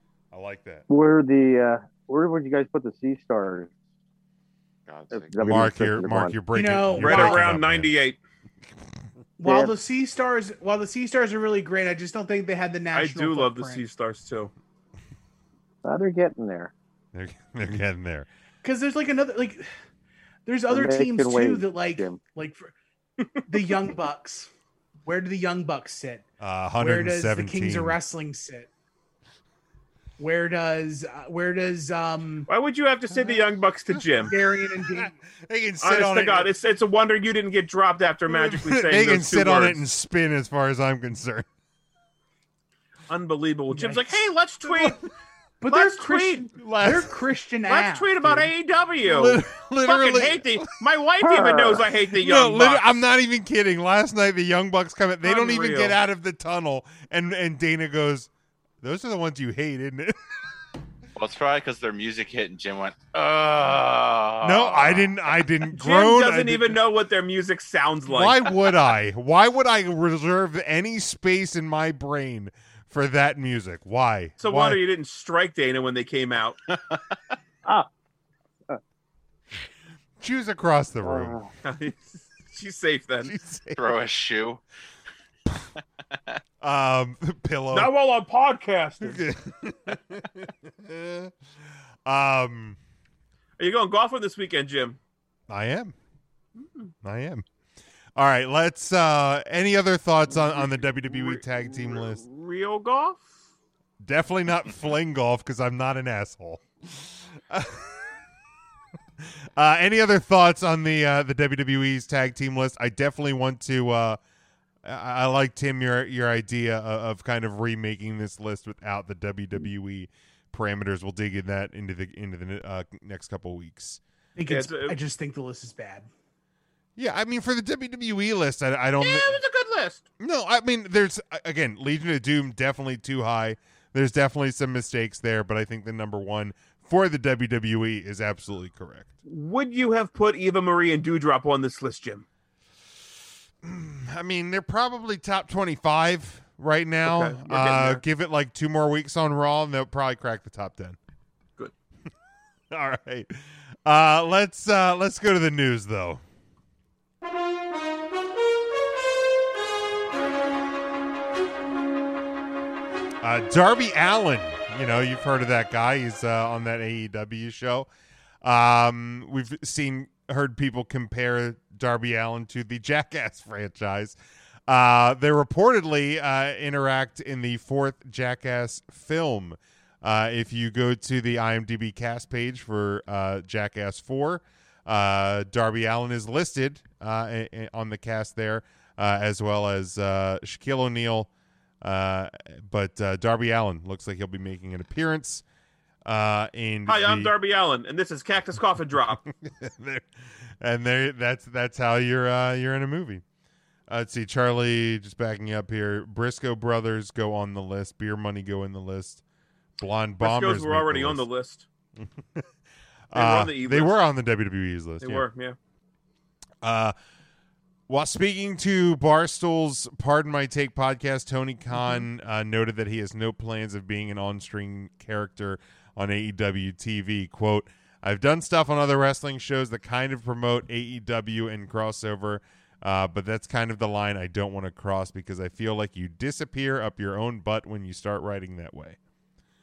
I like that. Where the uh, where would you guys put the Sea Stars? Mark, you're- Mark, you're breaking- You know, you're right breaking up, around man. '98. While Yeah. the Sea Stars, while the Sea Stars are really great, I just don't think they had the I national. do love the footprint. Sea Stars too. Uh, they're getting there. They're, they're getting there. because there's like another like there's other They teams can too win, that like like for, the young bucks where do the young bucks sit Uh, where does the 117. kings of wrestling sit where does uh, where does um why would you have to send Uh, the young bucks to Jim? Darian and Dean. they can Honest to God, it's it's a wonder you didn't get dropped after magically saying they those can two sit on it words. and spin, as far as I'm concerned. Unbelievable. Jim's like, hey, let's tweet. but let's they're Christian- tweet. they're Christian Let's app, tweet about dude. AEW. literally- Fucking hate the. My wife even knows I hate the young. No, liter- Bucks. I'm not even kidding. Last night the Young Bucks come in. They don't even Unreal. get out of the tunnel, and and Dana goes, "Those are the ones you hate, isn't it?" Well, it's probably because their music hit and Jim went, oh. no, I didn't. I didn't Uh, Jim groan. I doesn't didn't- even know what their music sounds Why like. would I? Why would I reserve any space in my brain for that music? Why? So Why? wonder you didn't strike Dana when they came out. Choose across the room. She's safe then. Throw a shoe. Um, pillow. Not while I'm podcasting. um, Are you going golfing this weekend, Jim? I am. I am. All right. Let's. uh Any other thoughts on on the WWE tag team list? Real golf? Definitely not fling golf because I'm not an asshole. uh, any other thoughts on the uh, the WWE's tag team list? I definitely want to. Uh, I, I like Tim your your idea of, of kind of remaking this list without the WWE parameters. We'll dig in that into the into the uh, next couple weeks. I, think Yeah, it's, it's a- I just think the list is bad Yeah, I mean for the WWE list, I, I don't. Yeah, it was a good list. No, I mean, there's again, Legion of Doom definitely too high. There's definitely some mistakes there, but I think the number one for the WWE is absolutely correct. Would you have put Eva Marie and Dewdrop on this list, Jim? I mean, they're probably top 25 right now. Okay, we're getting uh, there. give it like two more weeks on Raw, and they'll probably crack the top 10. Good. All right. Uh, let's uh, let's go to the news though. Uh, Darby Allen, you know, you've heard of that guy. He's uh, on that AEW show. Um, we've seen, heard people compare Darby Allen to the Jackass franchise. Uh, they reportedly uh, interact in the fourth Jackass film. Uh, if you go to the IMDb cast page for uh, Jackass 4, uh, Darby Allen is listed uh, a- a- on the cast there, uh, as well as uh, Shaquille O'Neal. Uh, but uh, Darby Allen looks like he'll be making an appearance. Uh, in Hi, I'm the- Darby Allen, and this is Cactus Coffin Drop. there, and there that's that's how you're uh, you're in a movie. Uh, let's see, Charlie just backing up here. Briscoe brothers go on the list. Beer money go in the list. Blonde bombers Briscoes were make the already on the list. list. they were Uh, on the E they list. were on the WWE's list. They yeah. were, yeah. Uh, while speaking to Barstool's Pardon My Take podcast, Tony Khan uh, noted that he has no plans of being an on-screen character on E AEW TV. "Quote: I've done stuff on other wrestling shows that kind of promote AEW and crossover, uh, but that's kind of the line I don't want to cross because I feel like you disappear up your own butt when you start writing that way."